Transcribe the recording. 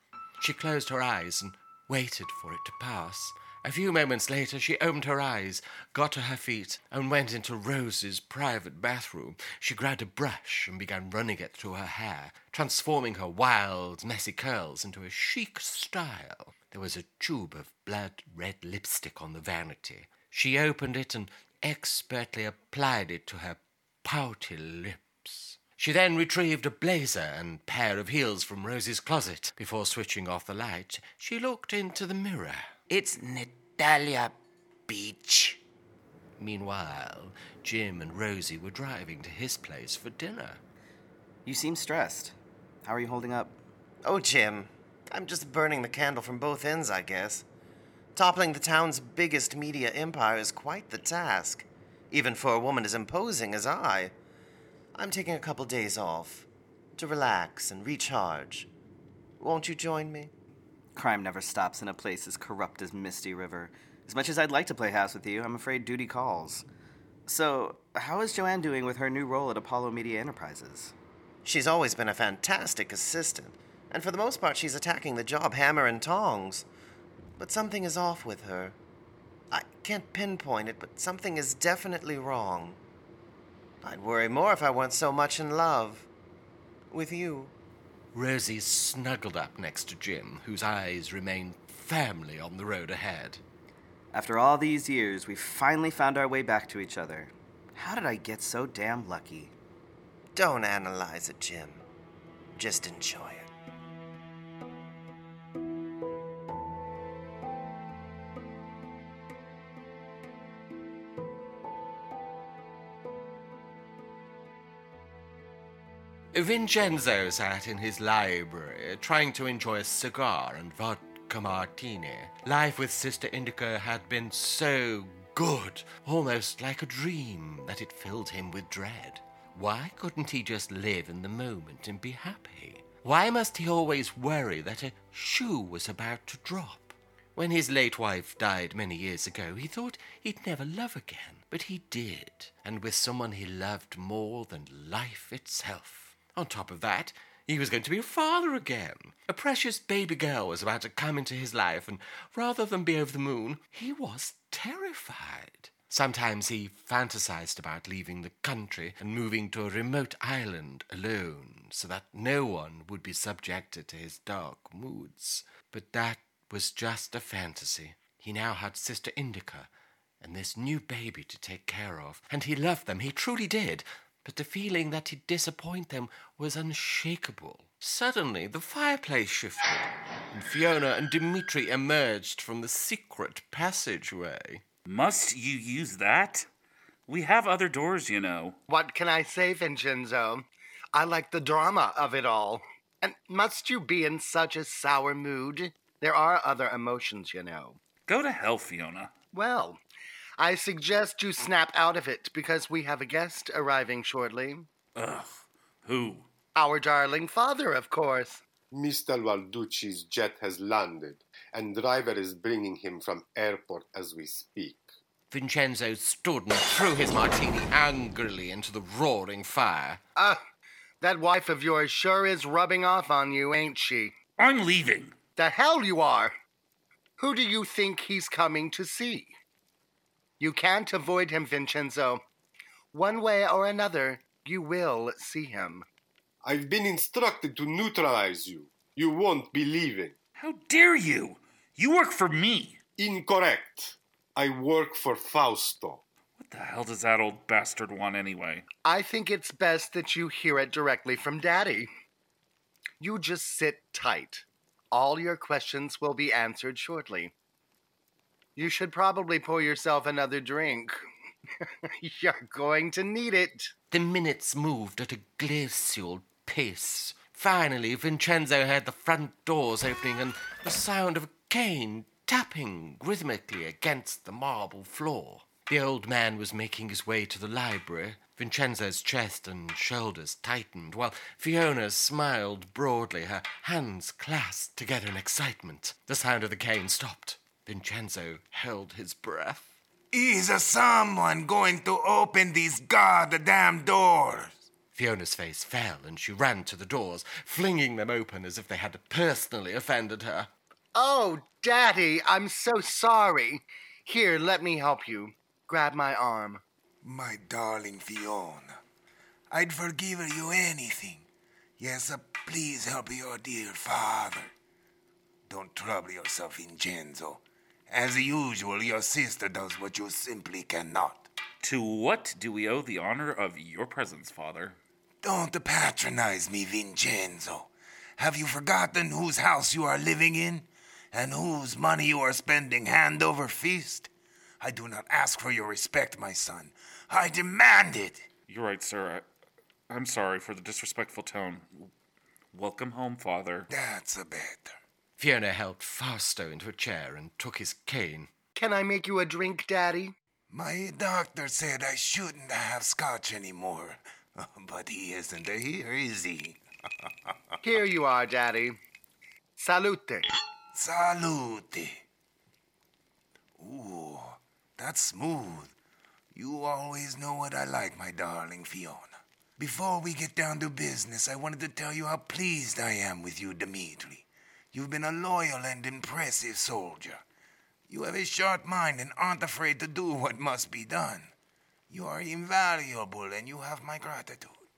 She closed her eyes and waited for it to pass. A few moments later, she opened her eyes, got to her feet, and went into Rose's private bathroom. She grabbed a brush and began running it through her hair, transforming her wild, messy curls into a chic style. There was a tube of blood red lipstick on the vanity. She opened it and expertly applied it to her pouty lips. She then retrieved a blazer and pair of heels from Rose's closet. Before switching off the light, she looked into the mirror. It's Natalia Beach. Meanwhile, Jim and Rosie were driving to his place for dinner. You seem stressed. How are you holding up? Oh, Jim, I'm just burning the candle from both ends, I guess. Toppling the town's biggest media empire is quite the task, even for a woman as imposing as I. I'm taking a couple days off to relax and recharge. Won't you join me? Crime never stops in a place as corrupt as Misty River. As much as I'd like to play house with you, I'm afraid duty calls. So, how is Joanne doing with her new role at Apollo Media Enterprises? She's always been a fantastic assistant, and for the most part, she's attacking the job hammer and tongs. But something is off with her. I can't pinpoint it, but something is definitely wrong. I'd worry more if I weren't so much in love. With you. Rosie snuggled up next to Jim, whose eyes remained firmly on the road ahead. After all these years, we finally found our way back to each other. How did I get so damn lucky? Don't analyze it, Jim. Just enjoy it. Vincenzo sat in his library, trying to enjoy a cigar and vodka martini. Life with Sister Indica had been so good, almost like a dream, that it filled him with dread. Why couldn't he just live in the moment and be happy? Why must he always worry that a shoe was about to drop? When his late wife died many years ago, he thought he'd never love again, but he did, and with someone he loved more than life itself. On top of that, he was going to be a father again. A precious baby girl was about to come into his life, and rather than be over the moon, he was terrified. Sometimes he fantasized about leaving the country and moving to a remote island alone so that no one would be subjected to his dark moods. But that was just a fantasy. He now had Sister Indica and this new baby to take care of, and he loved them, he truly did but the feeling that he'd disappoint them was unshakable. Suddenly, the fireplace shifted, and Fiona and Dimitri emerged from the secret passageway. Must you use that? We have other doors, you know. What can I say, Vincenzo? I like the drama of it all. And must you be in such a sour mood? There are other emotions, you know. Go to hell, Fiona. Well, I suggest you snap out of it because we have a guest arriving shortly. Ugh. Who? Our darling father, of course. Mr. Valducci's jet has landed, and driver is bringing him from airport as we speak. Vincenzo stood and threw his martini angrily into the roaring fire. Ah, uh, that wife of yours sure is rubbing off on you, ain't she? I'm leaving. The hell you are! Who do you think he's coming to see? You can't avoid him, Vincenzo. One way or another, you will see him. I've been instructed to neutralize you. You won't believe it. How dare you? You work for me. Incorrect. I work for Fausto. What the hell does that old bastard want anyway? I think it's best that you hear it directly from Daddy. You just sit tight. All your questions will be answered shortly. You should probably pour yourself another drink. You're going to need it. The minutes moved at a glacial pace. Finally, Vincenzo heard the front doors opening and the sound of a cane tapping rhythmically against the marble floor. The old man was making his way to the library. Vincenzo's chest and shoulders tightened, while Fiona smiled broadly, her hands clasped together in excitement. The sound of the cane stopped. Vincenzo held his breath. Is someone going to open these goddamn doors? Fiona's face fell and she ran to the doors, flinging them open as if they had personally offended her. Oh, Daddy, I'm so sorry. Here, let me help you. Grab my arm. My darling Fiona, I'd forgive you anything. Yes, uh, please help your dear father. Don't trouble yourself, Vincenzo. As usual, your sister does what you simply cannot. To what do we owe the honor of your presence, father? Don't patronize me, Vincenzo. Have you forgotten whose house you are living in? And whose money you are spending hand over fist? I do not ask for your respect, my son. I demand it. You're right, sir. I, I'm sorry for the disrespectful tone. Welcome home, father. That's a better. Fiona helped Fausto into a chair and took his cane. Can I make you a drink, Daddy? My doctor said I shouldn't have scotch anymore. But he isn't here, is he? here you are, Daddy. Salute. Salute. Ooh, that's smooth. You always know what I like, my darling Fiona. Before we get down to business, I wanted to tell you how pleased I am with you, Dimitri. You've been a loyal and impressive soldier. You have a sharp mind and aren't afraid to do what must be done. You are invaluable and you have my gratitude.